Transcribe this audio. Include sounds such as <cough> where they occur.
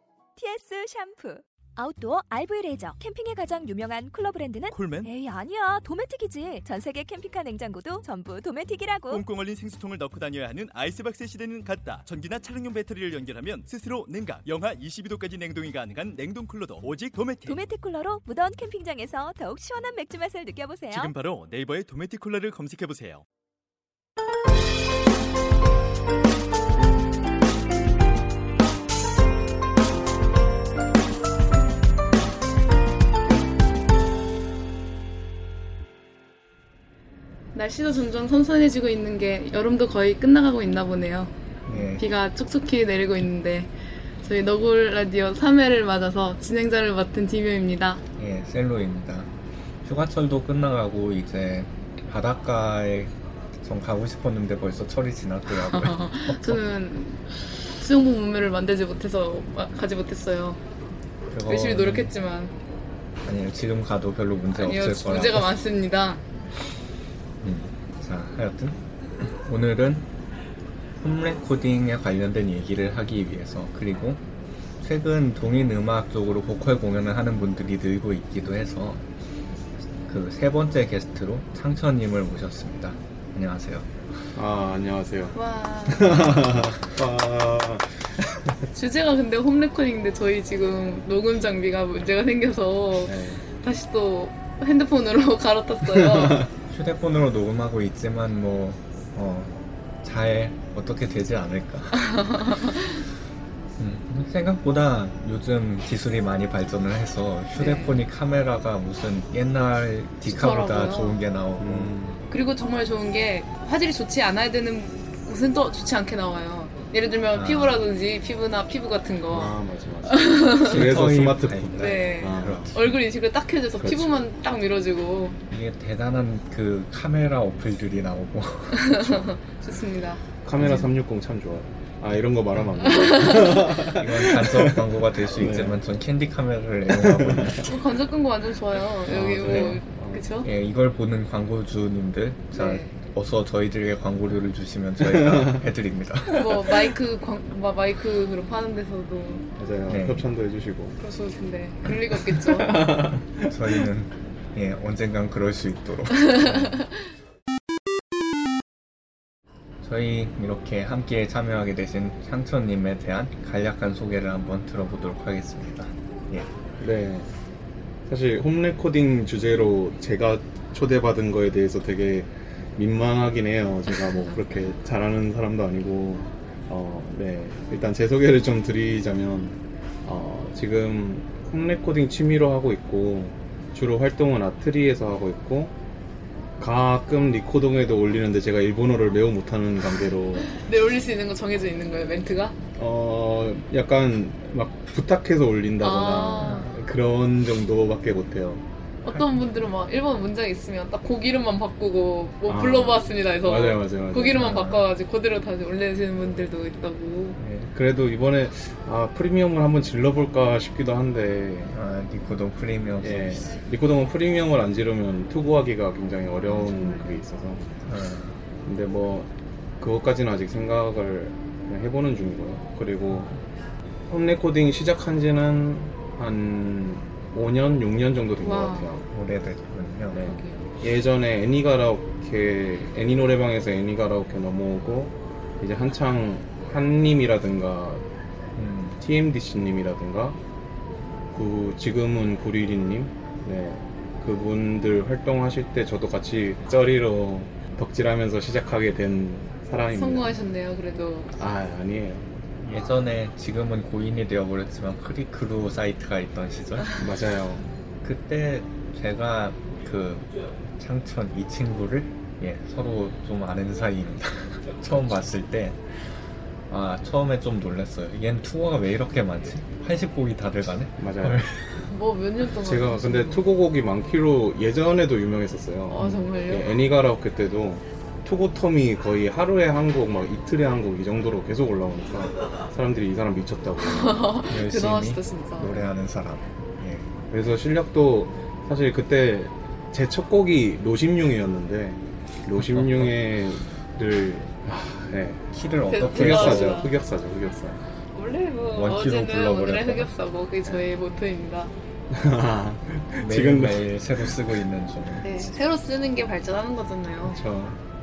TS 샴푸 아웃도어 RV 레저 캠핑에 가장 유명한 쿨러 브랜드는 콜맨? 에이 아니야 도메틱이지 전 세계 캠핑카 냉장고도 전부 도메틱이라고 꽁꽁 얼린 생수통을 넣고 다녀야 하는 아이스박스 시대는 갔다. 전기나 차량용 배터리를 연결하면 스스로 냉각, 영하 22도까지 냉동이 가능한 냉동 쿨러도 오직 도메틱. 도메틱 쿨러로 무더운 캠핑장에서 더욱 시원한 맥주 맛을 느껴보세요 지금 바로 네이버에 도메틱 쿨러를 검색해 보세요. 날씨도 점점 선선해지고 있는 게 여름도 거의 끝나가고 있나 보네요. 네. 비가 촉촉히 내리고 있는데 저희 너굴 라디오 3회를 맞아서 진행자를 맡은 디묘입니다. 예, 셀로입니다. 휴가철도 끝나가고 이제 바닷가에 전 가고 싶었는데 벌써 <laughs> 철이 지났더라고요. 저는 수영복 몸매를 만들지 못해서 마- 가지 못했어요. 그거- 열심히 노력했지만 아니요, 지금 가도 별로 문제 아니요 네, 없을 거라고. 문제가 많습니다. 음, 자, 하여튼 오늘은 홈레코딩에 관련된 얘기를 하기 위해서 그리고 최근 동인 음악 쪽으로 보컬 공연을 하는 분들이 늘고 있기도 해서 그 세 번째 게스트로 창천님을 모셨습니다. 안녕하세요. 아 안녕하세요. 와 <laughs> 아, 주제가 근데 홈레코딩인데 저희 지금 녹음 장비가 문제가 생겨서 네. 다시 또 핸드폰으로 <laughs> 갈아탔어요. 휴대폰으로 녹음하고 있지만 뭐, 어, 잘 어떻게 되지 <laughs> 않을까. 음, 생각보다 요즘 기술이 많이 발전을 해서 네. 휴대폰이 카메라가 무슨 옛날 디카보다 좋더라고요. 좋은 게 나오고 음, 그리고 정말 좋은 게 화질이 좋지 않아야 되는 곳은 또 좋지 않게 나와요. 예를 들면 아. 피부라든지 피부나 피부 같은 거. 아 맞아 맞아. 그래서 필터의 스마트폰. 발달. 네. 아, 그렇죠. 얼굴 인식을 딱 해줘서 그렇죠. 피부만 딱 밀어주고 이게 대단한 그 카메라 어플들이 <laughs> 나오고 좋습니다. 카메라 360 참 좋아. 아 이런 거 말하면 안 돼. 이건 간접 광고가 될 수 네. 있지만 전 캔디 카메라를 애용하고 있는 어, 건조 끈거 완전 좋아요. 여기 뭐 그래요? 그쵸? 예, 이걸 보는 광고주님들 자 네. 어서 저희들에게 광고료를 주시면 <laughs> 저희가 해드립니다. <laughs> 뭐 마이크 광, 뭐 마, 마이크 그런 파는 데서도 맞아요. 네. 협찬도 해주시고. 그러실 텐데 그럴 리가 <laughs> 없겠죠. 저희는 예, 언젠간 그럴 수 <laughs> 있도록. 저희 이렇게 함께 참여하게 되신 향천님에 대한 간략한 소개를 한번 들어보도록 하겠습니다. 예. 네. 사실 홈 레코딩 주제로 제가 초대받은 거에 대해서 되게 민망하긴 해요. 제가 뭐 그렇게 잘하는 사람도 아니고, 어, 네. 일단 제 소개를 좀 드리자면, 어, 지금 홈 레코딩 취미로 하고 있고, 주로 활동은 아트리에서 하고 있고, 가끔 리코동에도 올리는데 제가 일본어를 매우 못하는 관계로 내 네, 올릴 수 있는 거 정해져 있는 거예요 멘트가? 어 약간 막 부탁해서 올린다거나 아. 그런 정도밖에 못해요. 어떤 분들은 막 일본 문장 있으면 딱 곡 이름만 바꾸고 뭐 아. 불러보았습니다 해서 맞아요, 맞아요, 맞아요. 곡 이름만 아. 바꿔가지고 그대로 다시 올려주는 분들도 있다고 네, 그래도 이번에 아 프리미엄을 한번 질러볼까 싶기도 한데 아, 니코도 프리미엄 예, 서비스. 리코동은 프리미엄을 안 지르면 투구하기가 굉장히 어려운 그게 있어서 아, 근데 뭐 그것까지는 아직 생각을 그냥 해보는 중이고요. 그리고 홈 레코딩 시작한 지는 한 5년, 6년 정도 된 것 와. 같아요. 오래됐군요. 네. 이렇게. 예전에 애니 가라오케 애니 노래방에서 애니 가라오케 넘어오고 이제 한창 한님이라든가 음, TMDC님이라든가 그 지금은 구리리님 네 그분들 활동하실 때 저도 같이 쩌리로 덕질하면서 시작하게 된 사람입니다. 성공하셨네요 그래도 아 아니에요 예전에 지금은 고인이 되어버렸지만 크리크루 사이트가 있던 시절. 맞아요 그때 제가 그 창천 이 친구를 예, 서로 좀 아는 사이입니다. <laughs> 처음 봤을 때, 아, 처음에 좀 놀랐어요. 얜 투어가 왜 이렇게 많지? 80곡이 다들 가네? 맞아요 뭐 몇 년 동안 제가 하신 근데 거예요? 투고곡이 많기로 예전에도 유명했었어요. 아 정말요? 예, 애니 가라오케 때도 토고텀이 거의 하루에 한 곡, 막 이틀에 한 곡 이 정도로 계속 올라오니까 사람들이 이 사람 미쳤다고. <laughs> 열심히 대단하시다 진짜. 노래하는 사람. 예. 그래서 실력도 사실 그때 제 첫 곡이 노심융이었는데 노심융의를 아, 네. 키를 어떻게 대단하다. 해서 흑역사죠, 흑역사죠, 흑역사. 원래 뭐 원키로 어제는 오늘의 불러버렸다. 흑역사고 뭐 그게 저의 모토입니다. <laughs> 지금도- 그 매일매일 새로 쓰고 있는 중. 네, 새로 쓰는 게 발전하는 거잖아요. 그렇죠.